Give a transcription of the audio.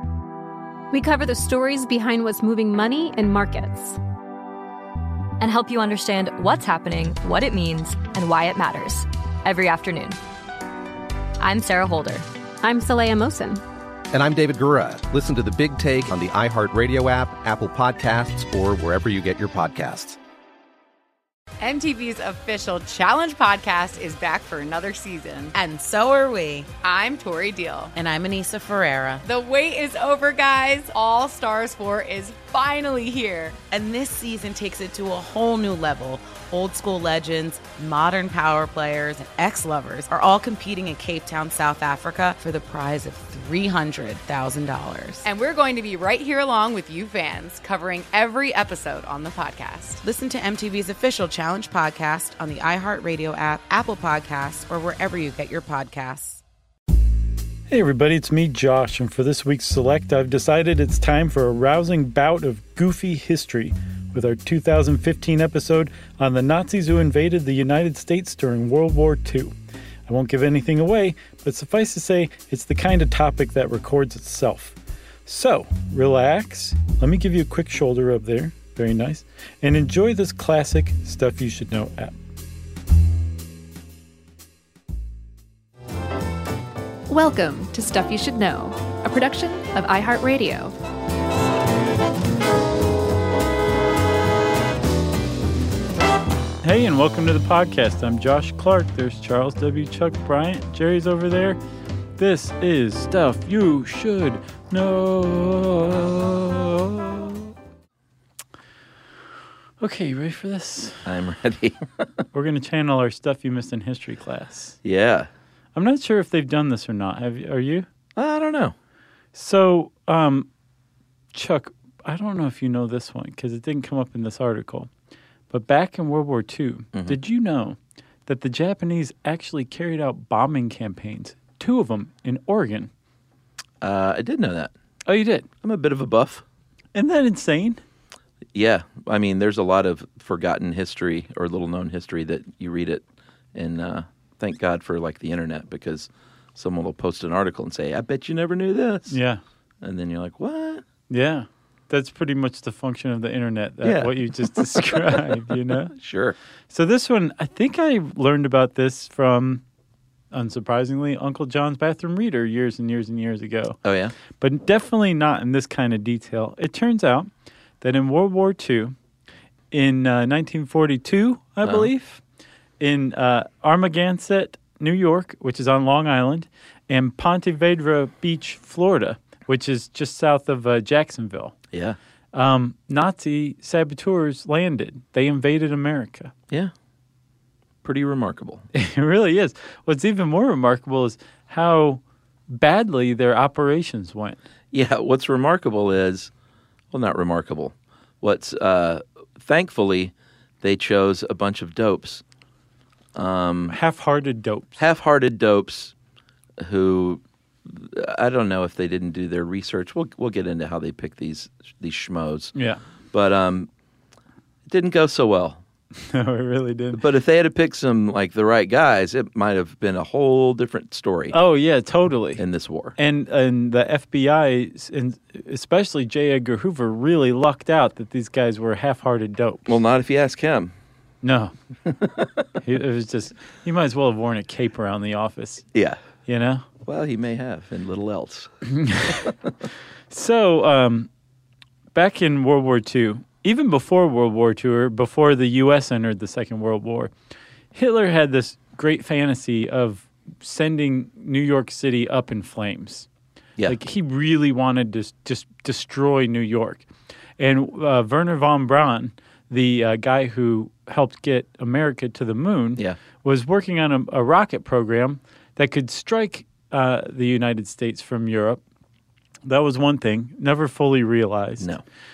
We cover the stories behind what's moving money and markets and help you understand what's happening, what it means, and why it matters every afternoon. I'm Sarah Holder. I'm Saleya Mosin. And I'm David Gura. Listen to The Big Take on the iHeartRadio app, Apple Podcasts, or wherever you get your podcasts. MTV's official Challenge podcast is back for another season. And so are we. I'm Tori Deal. And I'm Anissa Ferreira. The wait is over, guys. All Stars 4 is finally here. And this season takes it to a whole new level. Old school legends, modern power players, and ex lovers are all competing in Cape Town, South Africa for the prize of $300,000. And we're going to be right here along with you fans, covering every episode on the podcast. Listen to MTV's official Challenge podcast on the iHeartRadio app, Apple Podcasts, or wherever you get your podcasts. Hey, everybody, it's me, Josh, and for this week's Select, I've decided it's time for a rousing bout of goofy history with our 2015 episode on the Nazis who invaded the United States during World War II. I won't give anything away, but suffice to say, it's the kind of topic that records itself. So, relax. Let me give you a quick shoulder up there. Very nice. And enjoy this classic Stuff You Should Know app. Welcome to Stuff You Should Know, a production of iHeartRadio. Hey, and welcome to the podcast. I'm Josh Clark. There's Charles W. Chuck Bryant. Jerry's over there. This is stuff you should know. Okay, you ready for this? I'm ready. We're going to channel our stuff you missed in history class. yeah. I'm not sure if they've done this or not. Have you, are you? I don't know. So, um, Chuck, I don't know if you know this one because it didn't come up in this article. But back in World War II, did you know that the Japanese actually carried out bombing campaigns, two of them in Oregon? Uh, I did know that. Oh, you did? I'm a bit of a buff. Isn't that insane? Yeah. I mean, there's a lot of forgotten history or little known history that you read it. And uh, thank God for like the internet because someone will post an article and say, I bet you never knew this. Yeah. And then you're like, what? Yeah. That's pretty much the function of the internet, that, Yeah. what you just described, you know? Sure. So this one, I think I learned about this from, unsurprisingly, Uncle John's Bathroom Reader years and years and years ago. Oh, yeah. but definitely not in this kind of detail. It turns out that in World War II, in uh, 1942, I believe, in uh, Armagansett, New York, which is on Long Island, and Pontevedra Beach, Florida, which is just south of uh, Jacksonville, Yeah. um, Nazi saboteurs landed. They invaded America. Yeah. Pretty remarkable. It really is. What's even more remarkable is how badly their operations went. Yeah, what's remarkable is, well, not remarkable. What's uh, thankfully, they chose a bunch of dopes, Half-hearted dopes. half-hearted dopes, who I don't know if they didn't do their research. We'll we'll get into how they pick these these schmoes, Yeah. but um, it didn't go so well. No, it really did. But if they had picked some like the right guys, it might have been a whole different story Oh yeah, totally. in this war. And and the FBI s- and especially J. Edgar Hoover really lucked out that these guys were half-hearted dope. Well, not if you ask him. no, he, it was just he might as well have worn a cape around the office, Yeah. you know. Well, he may have, and little else. So um, back in World War II, even before World War II or before the U.S. entered the Second World War, Hitler had this great fantasy of sending New York City up in flames. Yeah. Like he really wanted to just destroy New York. And uh, Werner von Braun, the uh, guy who helped get America to the moon, Yeah. was working on a, a rocket program that could strike uh, the United States from Europe. That was one thing, never fully realized no.